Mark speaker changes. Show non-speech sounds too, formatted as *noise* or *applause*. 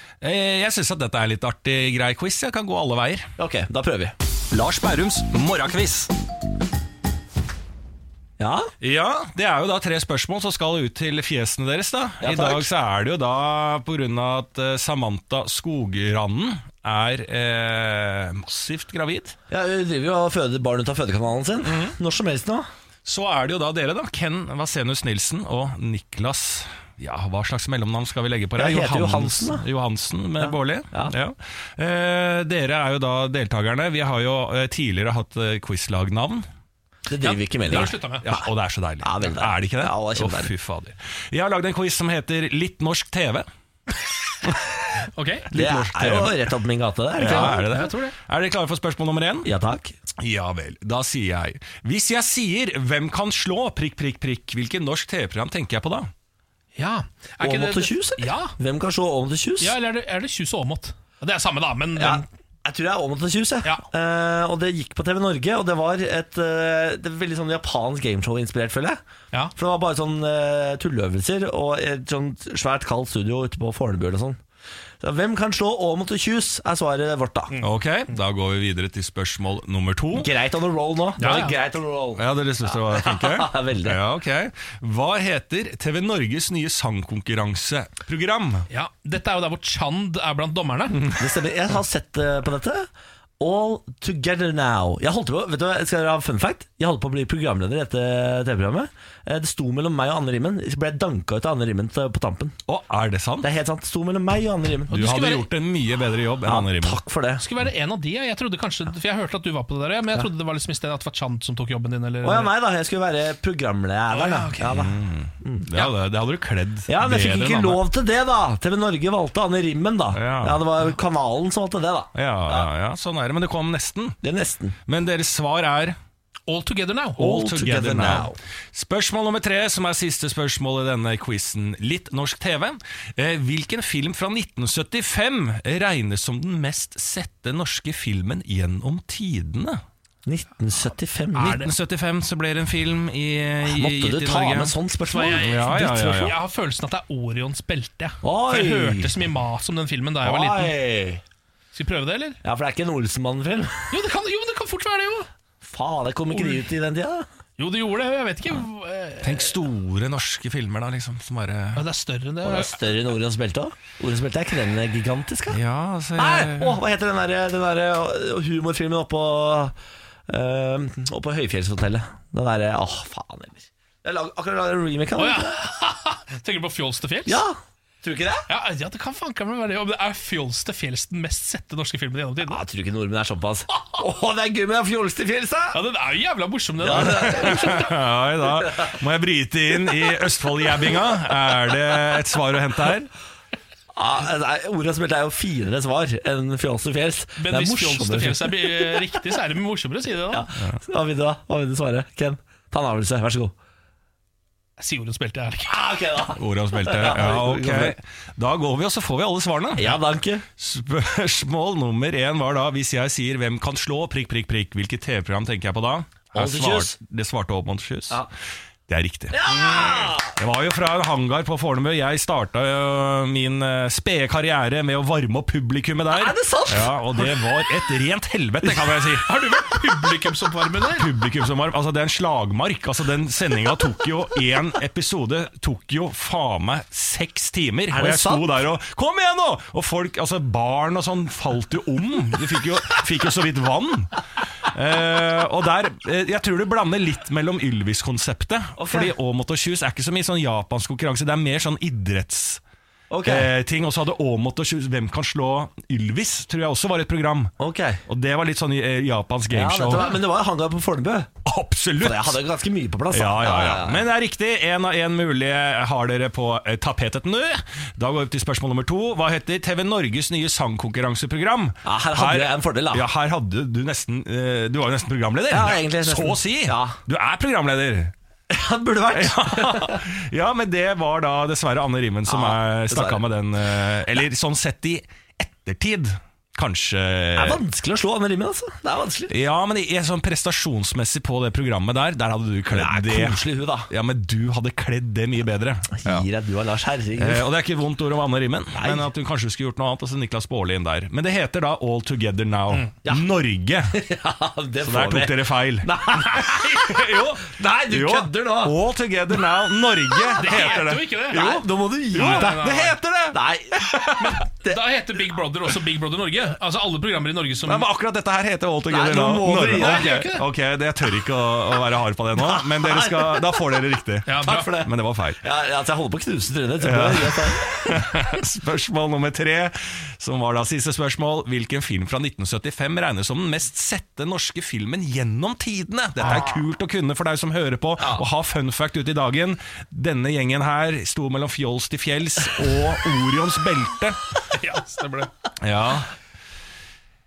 Speaker 1: Eh, Jeg syns at dette er litt artig, grei quiz. Jeg kan gå alle veier.
Speaker 2: Ok, da prøver vi.
Speaker 1: Lars Bærums morgenkviss.
Speaker 2: Ja,
Speaker 1: Ja, det er jo da tre spørsmål som skal ut til fjesene deres. da
Speaker 2: Ja,
Speaker 1: I
Speaker 2: takk.
Speaker 1: dag så er det jo da på grunn av at eh, Samantha Skogranden er eh, massivt gravid.
Speaker 2: ja Hun driver jo og føder barn ut av fødekanalen sin.
Speaker 1: Mhm.
Speaker 2: Når som helst nå.
Speaker 1: Så er det jo da dere, da. Ken Vasenus Nilsen og Niklas ja, Hva slags mellomnavn skal vi legge på det?
Speaker 2: Jeg heter
Speaker 1: Johannes-
Speaker 2: Johansen, da.
Speaker 1: Johansen med Bårli.
Speaker 2: Ja.
Speaker 1: Ja. Eh, dere er jo da deltakerne. Vi har jo eh, tidligere hatt eh, quizlagnavn.
Speaker 2: Det driver vi ikke med.
Speaker 3: Det har
Speaker 2: Lars.
Speaker 3: vi slutta med.
Speaker 1: Ja, og det er så deilig.
Speaker 2: Ja, veldig deilig.
Speaker 1: Er det ikke det?
Speaker 2: Ja, det er
Speaker 1: Å,
Speaker 2: kjempedeilig.
Speaker 1: fy fader. Jeg har lagd en quiz som heter Litt norsk TV.
Speaker 3: Ok?
Speaker 2: Det
Speaker 1: norsk
Speaker 2: er jo rett opp min gate der.
Speaker 1: Ja,
Speaker 2: ikke sant?
Speaker 1: er det det?
Speaker 3: Jeg tror det.
Speaker 1: Er dere klare for spørsmål nummer én?
Speaker 2: Ja takk.
Speaker 1: Ja vel, da sier jeg Hvis jeg sier 'Hvem kan slå?' prikk, prikk, prikk, hvilket norsk TV-program tenker jeg på da?
Speaker 3: Ja. Er ikke
Speaker 2: Åmot
Speaker 3: det-
Speaker 2: og tjus, eller?
Speaker 3: Ja.
Speaker 2: Hvem kan se Åmot og tjus?
Speaker 3: ja, eller er det, er det tjus og åmot? Det er samme, da, men
Speaker 2: Ja,
Speaker 3: den-
Speaker 2: jeg tror det er Åmot og tjus, jeg.
Speaker 3: Ja.
Speaker 2: Eh, og det gikk på TV Norge, og det var et eh, det er veldig sånn japansk gameshow-inspirert, føler jeg.
Speaker 3: ja.
Speaker 2: For det var bare sånn eh, tulleøvelser og et sånt svært kaldt studio ute på Fornebu eller sånn. Så, hvem kan slå Åmot og tjus, er svaret vårt,
Speaker 3: Mm.
Speaker 2: da.
Speaker 1: Ok, da går vi videre til spørsmål nummer to.
Speaker 2: Greit on a roll nå. Nå er det
Speaker 3: Ja, ja.
Speaker 2: greit on a roll.
Speaker 1: Ja, dere syns det var flinke?
Speaker 2: *laughs* Veldig.
Speaker 1: Ja, ok. Hva heter TV Norges nye sangkonkurranseprogram?
Speaker 3: ja. Dette er jo der hvor Chand er blant dommerne.
Speaker 2: Det stemmer. Jeg har sett eh, på dette. All together now. Jeg holdt på, vet du hva, Skal dere ha en fun fact? Jeg holdt på å bli programleder i dette TV-programmet. Eh, Det sto mellom meg og Anne Rimmen. Så ble jeg danka ut av Anne Rimmen til- på tampen.
Speaker 1: Å, er det sant?
Speaker 2: Det er helt sant. Det sto mellom meg og Anne Rimmen.
Speaker 1: Du
Speaker 3: Du skulle
Speaker 1: hadde
Speaker 3: være-
Speaker 1: gjort en mye bedre jobb enn
Speaker 2: Ja,
Speaker 1: Anne Rimmen.
Speaker 2: takk for det.
Speaker 3: Skulle være en av de, ja. jeg trodde kanskje For jeg hørte at du var på det der, ja, men jeg trodde det var liksom i stedet at det var Chand som tok jobben din. Eller,
Speaker 2: Å ja, nei da. Jeg skulle være programleder. Da. Ja, da.
Speaker 1: Det hadde, det hadde du kledd
Speaker 2: ja, men jeg
Speaker 1: bedre
Speaker 2: fikk
Speaker 1: enn
Speaker 2: ikke
Speaker 1: Anne.
Speaker 2: lov til det, da. TV Norge valgte Anne Rimmen, da.
Speaker 1: Ja.
Speaker 2: Ja, det var kanalen som valgte det, da.
Speaker 1: Ja, ja, ja, sånn er det. Men det kom nesten.
Speaker 2: Det er nesten.
Speaker 1: Men deres svar er
Speaker 3: All together now.
Speaker 1: All together now. Spørsmål nummer tre, som er siste spørsmål i denne quizen. Litt norsk TV. Eh, hvilken film fra 1975 regnes som den mest sette norske filmen gjennom tidene?
Speaker 2: 1975.
Speaker 3: Er det-
Speaker 1: 1975 så ble det en film i, i
Speaker 2: Måtte du
Speaker 1: gitt i
Speaker 2: ta
Speaker 1: Norge.
Speaker 2: med sånn- sånt
Speaker 3: Så
Speaker 2: spørsmål?
Speaker 3: jeg,
Speaker 1: Ja, ja, ja, ja.
Speaker 3: Jeg har følelsen at det er Orions belte. jeg.
Speaker 2: Oi.
Speaker 3: For jeg hørte så mye mas om den filmen da jeg var liten.
Speaker 2: Oi.
Speaker 3: Skal vi prøve det, eller?
Speaker 2: Ja, for det er ikke en Olsenmann-film.
Speaker 3: Jo, det kan, jo, men det kan fort være det, jo!
Speaker 2: faen, jeg kom ikke de ut i den tida.
Speaker 3: Jo, det gjorde det. Jeg vet ikke. hva- eh,
Speaker 1: Tenk store norske filmer, da, liksom. Som bare
Speaker 3: Ja, det er større enn det.
Speaker 2: Det er større enn Orions belte òg. Orions belte er ikke den gigantisk, da?
Speaker 1: Ja, altså
Speaker 2: Nei!
Speaker 1: jeg,
Speaker 2: Å, hva heter den der, den der øh, humorfilmen oppå øh, Oppå Høyfjellshotellet? Den derre Å, faen heller. Jeg lag, akkurat laget en remake av
Speaker 3: Å
Speaker 2: den.
Speaker 3: ja. Tenker du på Fjols til fjells?
Speaker 2: ja. Tror du ikke det?
Speaker 3: Ja, ja, det kan fanken meg være det. Om det er Fjols til fjells den mest sette norske filmen gjennom
Speaker 2: Ja,
Speaker 3: tidene?
Speaker 2: jeg tror ikke nordmenn er såpass. Å, det er gøy med den fjols til fjells, da!
Speaker 3: Ja, den er jo jævla morsom, den. der.
Speaker 1: ja, da må jeg bryte inn i Østfoldjæbinga. Er det et svar å hente her?
Speaker 2: Ja, Ah, nei, Orions belte er jo finere svar enn fjols til fjells.
Speaker 3: Men
Speaker 2: Det er
Speaker 3: hvis Fjols til
Speaker 2: morsommere.
Speaker 3: fjells er bi- riktig, så er det morsommere å si det, da.
Speaker 2: Ja. Hva vil du da? Hva vil du svare? Ken, ta en avgjørelse. Vær så god.
Speaker 3: Sigurdens belte er det ikke.
Speaker 2: Ah, ok da
Speaker 1: Orions belte. Ja, ok. Da går vi, og så får vi alle svarene.
Speaker 2: Ja, danke.
Speaker 1: Spørsmål nummer én var da Hvis jeg sier 'Hvem kan slå?' prikk, prikk, prikk Hvilket TV-program tenker jeg på da? Her
Speaker 2: Monty Shoes.
Speaker 1: det svarte også Monty Shoes.
Speaker 2: Ja.
Speaker 1: Det er riktig. Det var jo fra en hangar på Fornebu. Jeg starta jo min eh, spede karriere med å varme opp publikummet der.
Speaker 2: Er det sant?
Speaker 1: Ja, Og det var et rent helvete, kan jeg si.
Speaker 3: Har du vært publikumsoppvarmer der?
Speaker 1: Publikum som var, altså Det er en slagmark. Altså Den sendinga tok jo én episode Tok jo faen meg seks timer.
Speaker 2: det
Speaker 1: og jeg
Speaker 2: sant?
Speaker 1: sto der og Kom igjen, nå! Og folk, altså barn og sånn, falt jo om. De fikk jo, fikk jo så vidt vann. Eh, og der eh, Jeg tror du blander litt mellom Ylvis-konseptet.
Speaker 2: Ok.
Speaker 1: Fordi Åmot og Kjus er ikke så mye sånn japansk konkurranse, det er mer sånn idrettsting.
Speaker 2: Ok.
Speaker 1: Eh, ting. og så hadde Åmot og Kjus Hvem kan slå Ylvis? tror jeg også var et program.
Speaker 2: Ok
Speaker 1: Og det var litt sånn eh, japansk
Speaker 2: ja,
Speaker 1: gameshow.
Speaker 2: dette var, Men det var hangar på Fornebu.
Speaker 1: Absolutt!
Speaker 2: For jeg hadde ganske mye på plass. da.
Speaker 1: Ja, ja, ja. Men det er riktig. Én av én mulige har dere på eh, tapetet nå. Da går vi til spørsmål nummer to. Hva heter TV Norges nye sangkonkurranseprogram?
Speaker 2: Ja, her hadde jeg en fordel, da.
Speaker 1: Ja, her hadde du nesten eh, Du var jo nesten programleder.
Speaker 2: Ja, egentlig nesten.
Speaker 1: Så å si!
Speaker 2: Ja.
Speaker 1: Du er programleder.
Speaker 2: Det burde vært.
Speaker 1: ja, men det var da dessverre Anne Rimmen som
Speaker 2: Ja,
Speaker 1: er stakk
Speaker 2: dessverre.
Speaker 1: av med den. eh, Eller sånn sett i ettertid, kanskje.
Speaker 2: Det er vanskelig å slå Anne Rimmen, altså. Det er vanskelig.
Speaker 1: Ja, men i- i sånn prestasjonsmessig på det programmet der, der hadde du
Speaker 2: Det
Speaker 1: kledd
Speaker 2: er
Speaker 1: det.
Speaker 2: koselig hun, da.
Speaker 1: Ja, men du hadde kledd det mye bedre.
Speaker 2: Gir jeg du av Lars
Speaker 1: Eh,
Speaker 2: Herregud.
Speaker 1: og det er ikke et vondt ord om Anne Rimmen, men at hun kanskje skulle gjort noe annet. Og så Niklas Baarli inn der. Men det heter da All Together Now. Norge!
Speaker 2: *laughs* Ja, det
Speaker 1: Så der tok dere feil.
Speaker 2: *laughs* Nei, jo. Nei du
Speaker 1: Jo,
Speaker 2: kødder nå.
Speaker 1: All Together Now Norge
Speaker 3: Det
Speaker 1: heter
Speaker 3: heter
Speaker 1: det.
Speaker 3: jo ikke det.
Speaker 2: Jo, nå må du gi
Speaker 3: Nei,
Speaker 2: deg.
Speaker 3: nei,
Speaker 1: Det
Speaker 3: nei.
Speaker 1: heter det!
Speaker 2: Nei.
Speaker 3: Da heter Big Brother også Big Brother Norge. Altså alle programmer i Norge som
Speaker 1: Nei, men akkurat dette her heter All
Speaker 2: Nei,
Speaker 1: Together
Speaker 2: nå
Speaker 1: Now
Speaker 2: må dere gi
Speaker 1: Norge.
Speaker 2: deg.
Speaker 1: Ok, ok, det- jeg tør ikke å, å være hard på det nå, men dere skal, da får dere riktig.
Speaker 3: Ja, bra.
Speaker 2: Takk for det.
Speaker 1: Men det var feil.
Speaker 2: Ja, ja, altså, jeg holder på å knuse trynet. så sånn. det er greit, da.
Speaker 1: *laughs* Spørsmål nummer tre, som var da siste spørsmål. Hvilken film fra 1975 regnes som den mest sette norske filmen gjennom tidene? Dette
Speaker 2: Ah.
Speaker 1: er kult å kunne for deg som hører på, og ha fun fact ut i dagen. Denne gjengen her sto mellom fjols til fjells og Orions belte.
Speaker 2: *laughs*
Speaker 3: Ja, stemmer det.
Speaker 1: Ja